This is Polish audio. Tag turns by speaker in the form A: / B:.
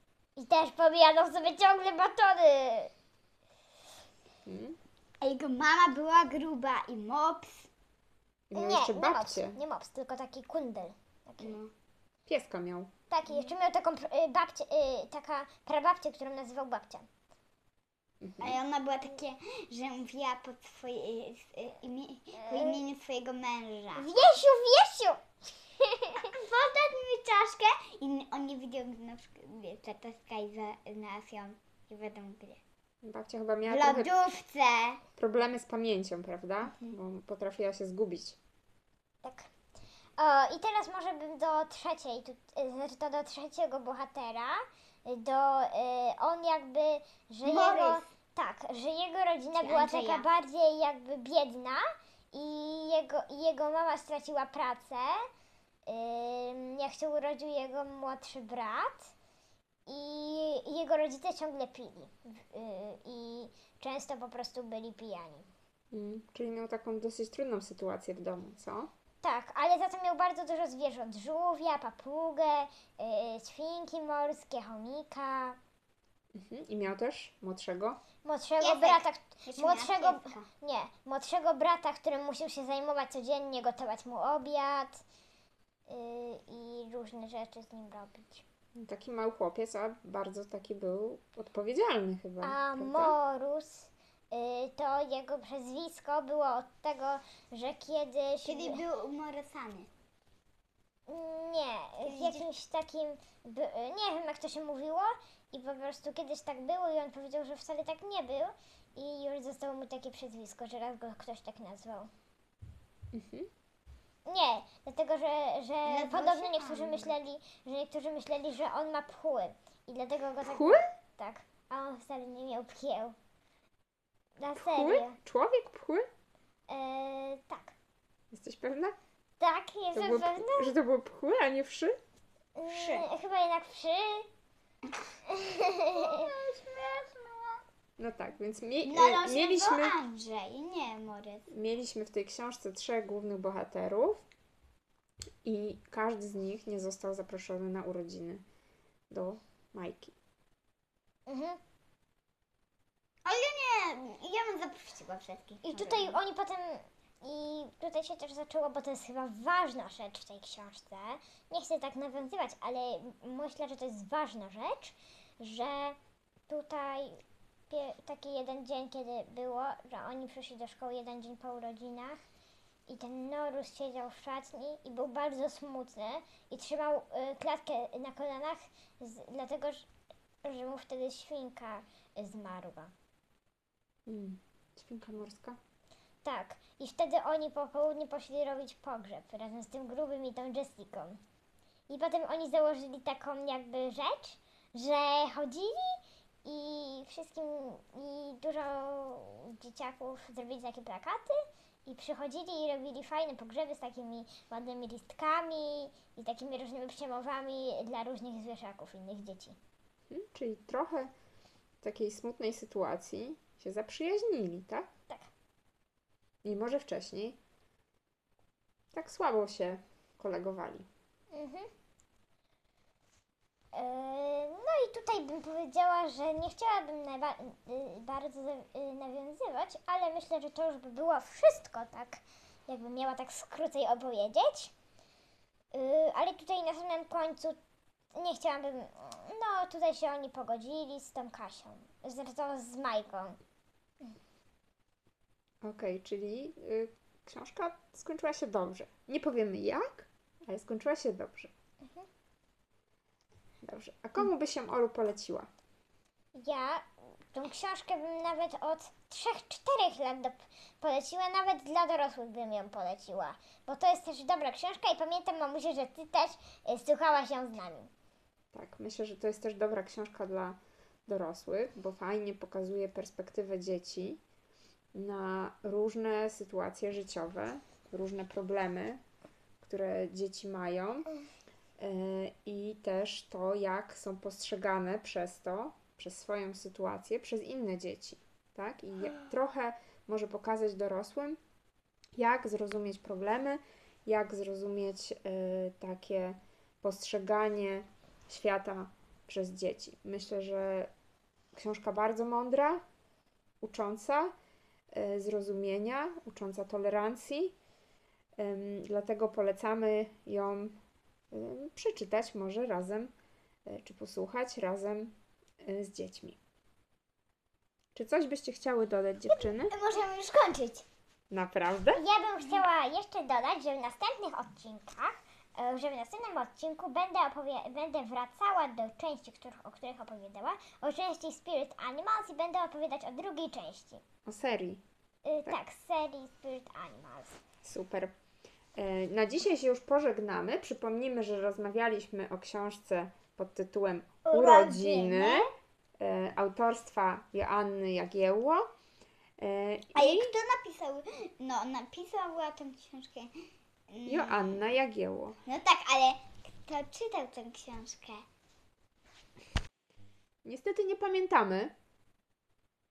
A: I też pomijadą sobie ciągle batony.
B: Mhm.
C: A jego mama była gruba i mops.
B: I miał jeszcze babcię.
A: mops, nie no mops, tylko taki kundel. Taki,
C: No.
B: Pieska miał.
A: taki jeszcze miał taką pr- y, babcię, y, taka prababcię, którą nazywał babcia.
C: A ona była takie, że mówiła pod swoje, s- y, imie, po imieniu swojego męża.
A: Wiesiu, Wiesiu!
C: Podać mi czaszkę i on nie widział, gdy na przykład wie, ta czaszka i znalazł ją i wiadomo gdzie.
B: Babcia chyba
C: W
B: miała trochę
C: lodówce.
B: problemy z pamięcią, prawda?
A: Mhm.
B: Bo potrafiła się zgubić.
A: Tak. O, I teraz może bym do trzeciej, tu, y, znaczy to do trzeciego bohatera, y, do, y, on jakby, że
C: Borys.
A: jego, tak, że jego rodzina
C: Czy
A: była
C: Andrzeja.
A: taka bardziej jakby biedna i jego, i jego mama straciła pracę, ym, jak się urodził jego młodszy brat i jego rodzice ciągle pili w- y, i często po prostu byli pijani.
B: Mm. Czyli miał taką dosyć trudną sytuację w domu, co?
A: Tak, ale za to miał bardzo dużo zwierząt. Żółwia, papugę, yy, świnki morskie, chomika,
B: Mhm. I miał też młodszego.
A: młodszego
C: Piesek.
A: brata,
C: Jeszcze miała
A: młodszego,
C: pieska.
A: nie, młodszego brata, którym musiał się zajmować codziennie, gotować mu obiad yy, i różne rzeczy z nim robić.
B: Taki mały chłopiec, a bardzo taki był odpowiedzialny chyba.
A: A
B: prawda?
A: Morus, yy, to jego przezwisko było od tego, że kiedyś...
C: Czyli był umorosany.
A: Nie, w jakimś takim. b- Nie wiem, jak to się mówiło, i po prostu kiedyś tak było, i on powiedział, że wcale tak nie był, i już zostało mu takie przezwisko, że raz go ktoś tak nazwał.
B: Mhm.
A: Nie, dlatego że,
B: No
A: że
C: Ledwo
A: podobno
C: się
A: niektórzy
C: ani.
A: myśleli, że niektórzy myśleli, że on ma pchły i dlatego go tak...
B: Pchły?
A: Tak, a on wcale nie miał pchieł. Na
B: Pchły?
A: serio.
B: Człowiek pchły?
A: E, tak.
B: Jesteś pewna?
A: Tak, jestem
B: było,
A: pewna.
B: że to było pchły, a nie wszy?
C: przy.
A: Mm, Chyba jednak przy.
B: No tak, więc mie-
C: No,
B: e,
C: się
B: mieliśmy...
C: mieliśmy... Andrzej, nie Moritz.
B: mieliśmy w tej książce trzech głównych bohaterów i każdy z nich nie został zaproszony na urodziny do Majki.
A: Mhm.
C: Nie, ja bym zaprosiła wszystkich.
A: I tutaj oni potem. I tutaj się też zaczęło, bo to jest chyba ważna rzecz w tej książce. Nie chcę tak nawiązywać, ale myślę, że to jest ważna rzecz, że tutaj pie- taki jeden dzień, kiedy było, że oni przyszli do szkoły jeden dzień po urodzinach i ten Norus siedział w szatni i był bardzo smutny i trzymał y, klatkę na kolanach, z, dlatego że, że mu wtedy świnka y, zmarła.
B: Mm. Świnka morska.
A: Tak. I wtedy oni po południu poszli robić pogrzeb razem z tym grubym i tą Jessicą. I potem oni założyli taką jakby rzecz, że chodzili i wszystkim i dużo dzieciaków zrobili takie plakaty i przychodzili i robili fajne pogrzeby z takimi ładnymi listkami i takimi różnymi przemowami dla różnych zwierzaków innych dzieci.
B: Mm, Czyli trochę w takiej smutnej sytuacji się zaprzyjaźnili, tak?
A: Tak.
B: Mimo, że wcześniej tak słabo się kolegowali.
A: Mhm. Yy, No i tutaj bym powiedziała, że nie chciałabym najba- yy, bardzo za- yy, nawiązywać, ale myślę, że to już by było wszystko, tak jakbym miała tak skrócej opowiedzieć. Yy, Ale tutaj na samym końcu nie chciałabym, no tutaj się oni pogodzili z tą Kasią, zresztą z Majką.
B: Okej, czyli y, książka skończyła się dobrze. Nie powiemy jak, ale skończyła się dobrze. Dobrze. A komu by się Olu poleciła?
A: Ja tą książkę bym nawet od 3-4 lat do, poleciła, nawet dla dorosłych bym ją poleciła, bo to jest też dobra książka i pamiętam mamusiu, że ty też y, słuchałaś ją z nami.
B: Tak, myślę, że to jest też dobra książka dla dorosłych, bo fajnie pokazuje perspektywę dzieci na różne sytuacje życiowe, różne problemy, które dzieci mają e, i też to, jak są postrzegane przez to, przez swoją sytuację, przez inne dzieci. Tak? I ja- trochę może pokazać dorosłym, jak zrozumieć problemy, jak zrozumieć e, takie postrzeganie świata przez dzieci. Myślę, że książka bardzo mądra, ucząca e, zrozumienia, ucząca tolerancji. Em, Dlatego polecamy ją em, przeczytać może razem, e, czy posłuchać razem e, z dziećmi. Czy coś byście chciały dodać, dziewczyny?
C: Możemy już kończyć.
B: Naprawdę?
A: Ja bym chciała jeszcze dodać, że w następnych odcinkach, e, że w następnym odcinku będę, opowie- będę wracała do części, których, o których opowiadała, o części Spirit Animals i będę opowiadać o drugiej części.
B: O serii.
A: Y, tak, z serii Spirit Animals.
B: Super. E, Na dzisiaj się już pożegnamy. Przypomnijmy, że rozmawialiśmy o książce pod tytułem Urodziny e, autorstwa Joanny Jagiełło. E,
C: A
B: I
C: jak kto napisał? No, napisała tę książkę. mm,
B: Joanna Jagiełło.
C: No tak, ale kto czytał tę książkę?
B: Niestety nie pamiętamy,